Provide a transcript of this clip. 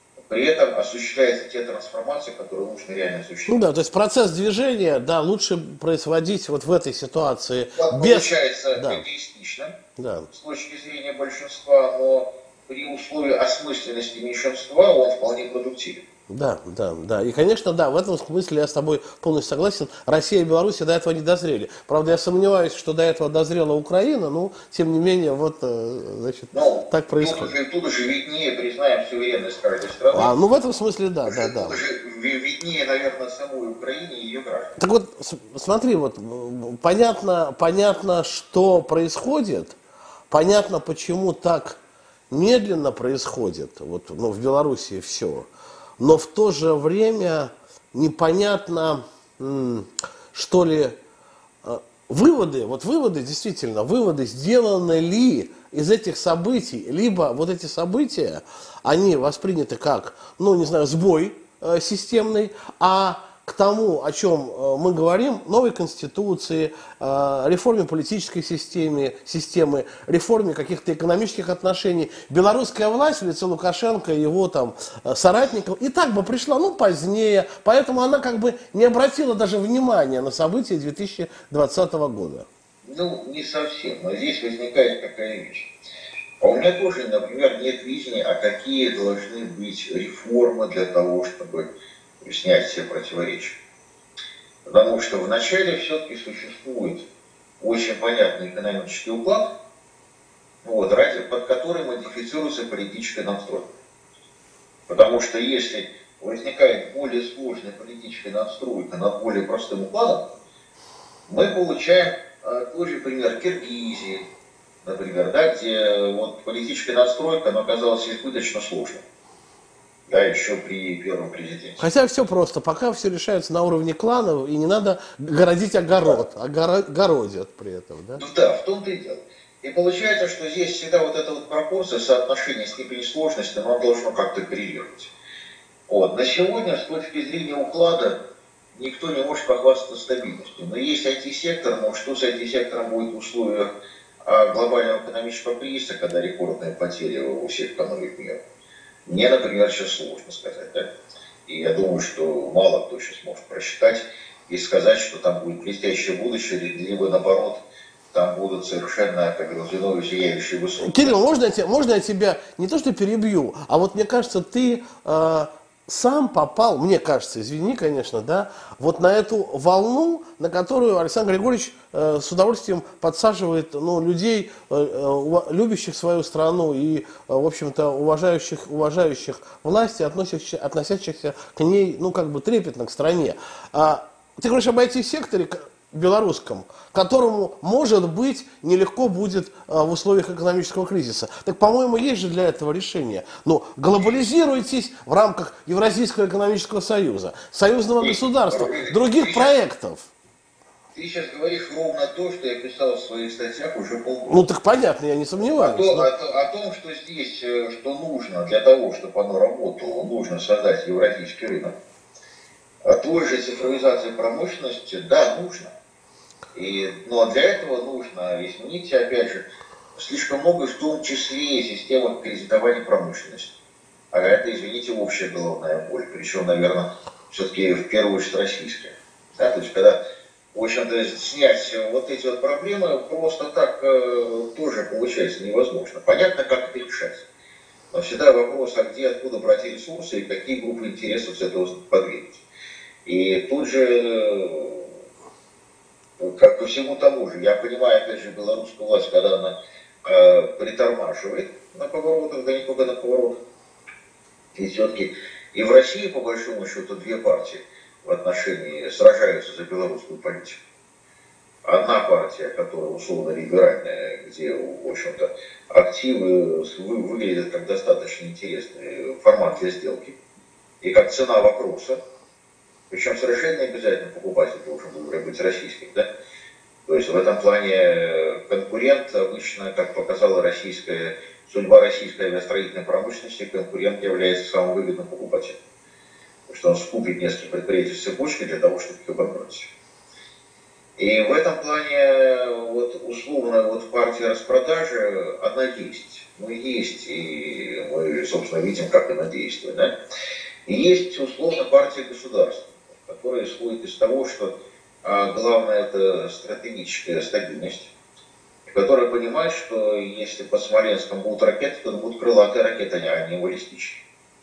при этом осуществляются те трансформации, которые нужно реально осуществить. Ну да, то есть процесс движения, да, лучше производить вот в этой ситуации вот без... Получается да. эгоистично да. с точки зрения большинства, но при условии осмысленности меньшинства он вполне продуктивен. Да, да, да. И, конечно, да, в этом смысле я с тобой полностью согласен. Россия и Беларусь до этого не дозрели. Правда, я сомневаюсь, что до этого дозрела Украина, но, тем не менее, вот, э, значит, ну, так происходит. Тут уже, тут уже виднее, признаем суверенность каждой страны. А, ну, в этом смысле, да, да, да. Тут уже виднее, наверное, самой Украине и ее граждан. Так вот, смотри, вот, понятно, понятно, что происходит, понятно, почему так медленно происходит, вот, ну, в Беларуси все но в то же время непонятно, что ли, э, выводы, вот выводы, действительно, выводы сделаны ли из этих событий, либо вот эти события, они восприняты как, ну, не знаю, сбой э, системный, а к тому, о чем э, мы говорим, новой конституции, э, реформе политической системы, системы реформе каких-то экономических отношений. Белорусская власть в лице Лукашенко и его там э, соратников и так бы пришла, ну, позднее, поэтому она как бы не обратила даже внимания на события 2020 года. Ну, не совсем, но здесь возникает такая вещь. А у меня тоже, например, нет видения, а какие должны быть реформы для того, чтобы снять все противоречия. Потому что вначале все-таки существует очень понятный экономический уклад, вот, ради, под который модифицируется политическая настройка. Потому что если возникает более сложная политическая настройка над более простым укладом, мы получаем э, тот же пример Киргизии, например, да, где вот политическая настройка она оказалась избыточно сложной да, еще при первом президенте. Хотя все просто, пока все решается на уровне кланов, и не надо городить огород, да. огородят при этом, да? Ну да, в том-то и дело. И получается, что здесь всегда вот эта вот пропорция, соотношение степени сложности, оно должно как-то коррелировать. Вот. На сегодня, с точки зрения уклада, никто не может похвастаться стабильностью. Но есть IT-сектор, но что с IT-сектором будет в условиях а, глобального экономического кризиса, когда рекордные потери у всех экономик мира? Мне, например, сейчас сложно сказать, да? И я думаю, что мало кто сейчас может просчитать, и сказать, что там будет блестящее будущее, либо наоборот, там будут совершенно, как разлиновые сияющие высоты. Кирилл, можно я, тебя, можно я тебя не то что перебью, а вот мне кажется, ты э, сам попал, мне кажется, извини, конечно, да, вот на эту волну, на которую Александр Григорьевич э, с удовольствием подсаживает ну, людей, э, э, любящих свою страну и, э, в общем-то, уважающих, уважающих власти, относящихся, относящихся к ней, ну, как бы трепетно к стране. А, ты говоришь об IT-секторе, белорусском, которому, может быть, нелегко будет э, в условиях экономического кризиса. Так, по-моему, есть же для этого решение. Но глобализируйтесь в рамках Евразийского экономического союза, союзного государства, других проектов. Ты сейчас говоришь ровно то, что я писал в своих статьях уже полгода. Ну так понятно, я не сомневаюсь. О, но... о, о том, что здесь, э, что нужно для того, чтобы оно работало, нужно создать евразийский рынок. А той же цифровизации промышленности, да, нужно. И, но для этого нужно изменить, опять же, слишком много, в том числе и система кредитования промышленности. А это, извините, общая головная боль. Причем, наверное, все-таки в первую очередь российская. Да, то есть, когда, в общем-то, снять вот эти вот проблемы просто так э, тоже получается невозможно. Понятно, как это решать. Но всегда вопрос, а где, откуда брать ресурсы и какие группы интересов с этого подвинуть. И тут же как ко всему тому же. Я понимаю, опять же, белорусскую власть, когда она э, притормаживает на поворотах, да не только на поворотах. И все-таки и в России, по большому счету, две партии в отношении сражаются за белорусскую политику. Одна партия, которая условно либеральная, где, в общем-то, активы выглядят как достаточно интересный формат для сделки и как цена вопроса, причем совершенно не обязательно покупатель должен быть российским. Да? То есть в этом плане э, конкурент обычно, как показала российская, судьба российской авиастроительной промышленности, конкурент является самым выгодным покупателем. Потому что он скупит несколько предприятий с цепочкой для того, чтобы их обогнать. И в этом плане вот условно вот партия распродажи, она есть. Ну, есть, и мы, собственно, видим, как она действует. Да? И есть условно партия государства которая исходит из того, что а, главное это стратегическая стабильность, которая понимает, что если по Смоленскому будут ракеты, то будут крылатые ракеты, а не баллистические.